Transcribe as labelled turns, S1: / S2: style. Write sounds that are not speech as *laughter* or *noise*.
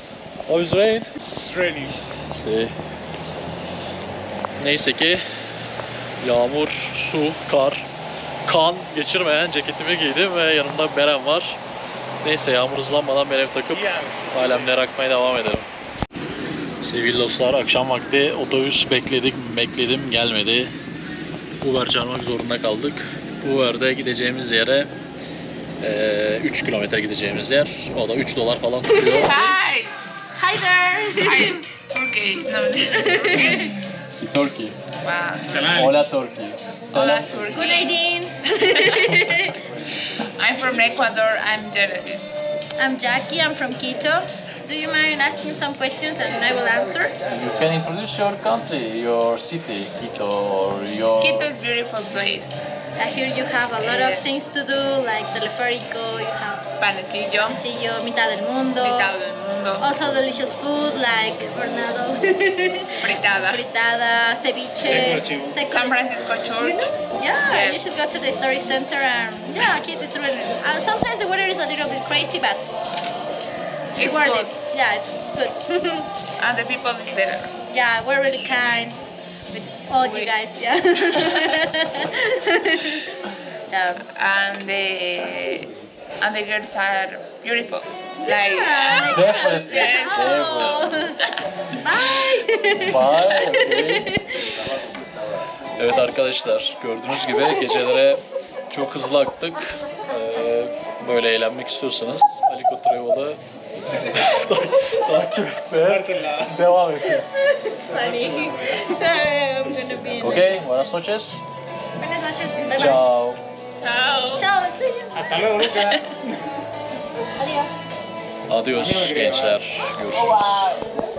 S1: How is rain?
S2: It's raining.
S1: Se- Neyse ki yağmur, su, kar, kan geçirmeyen ceketimi giydim ve yanımda Beren var. Neyse yağmur hızlanmadan Beren takıp alemlere akmaya devam edelim. Sevgili dostlar akşam vakti otobüs bekledik bekledim gelmedi. Uber çağırmak zorunda kaldık. Uber'de gideceğimiz yere eee, 3 kilometre gideceğimiz yer. O da 3 dolar falan tutuyor. *laughs*
S3: Hi.
S4: Hi there.
S3: Hi. Turkey. No. *laughs*
S1: Si Turkey.
S3: wow.
S1: Hola Turkey.
S3: Hola,
S4: Good
S3: Turkey.
S4: evening. *laughs*
S3: I'm from Ecuador. I'm Genesis.
S4: I'm Jackie. I'm from Quito. Do you mind asking some questions and I will answer?
S1: You can introduce your country, your city, Quito, or your.
S3: Quito is beautiful place.
S4: Uh, here you have a lot of things to do, like Teleférico, you have
S3: Panecillo.
S4: Pasillo, Mitad del Mundo.
S3: Mitad del mundo.
S4: Also delicious food like hornado, *laughs*
S3: Fritada.
S4: fritada, ceviche,
S2: Seco
S3: San Francisco
S4: You
S3: Church.
S4: know? Yeah,
S3: Yes.
S4: you should go to the story center and yeah, Quito is really. Uh, sometimes the weather is a little bit crazy, but it's,
S3: It's
S4: worth
S3: good.
S4: it. Yeah, it's good. *laughs*
S3: And the people is better.
S4: yeah, we're really kind with all you
S3: We-
S4: guys. Yeah. *laughs* yeah.
S3: And the and the girls are beautiful. Like
S4: Yeah, *laughs*
S1: Definitely.
S3: Yes.
S4: Oh. Bye.
S1: Okey. Evet arkadaşlar gördüğünüz gibi gecelere çok hızlı aktık. Ee, böyle eğlenmek istiyorsanız Aliko Travel'ı takip etmeye devam edin.
S4: Funny. I'm gonna be. in-
S1: Okay, buenas noches.
S4: Buenas noches. Bye bye.
S1: Ciao.
S3: ciao.
S4: Ciao. See you.
S2: Hasta luego, Luca.
S4: Adios.
S1: Adios gençler. Görüşürüz.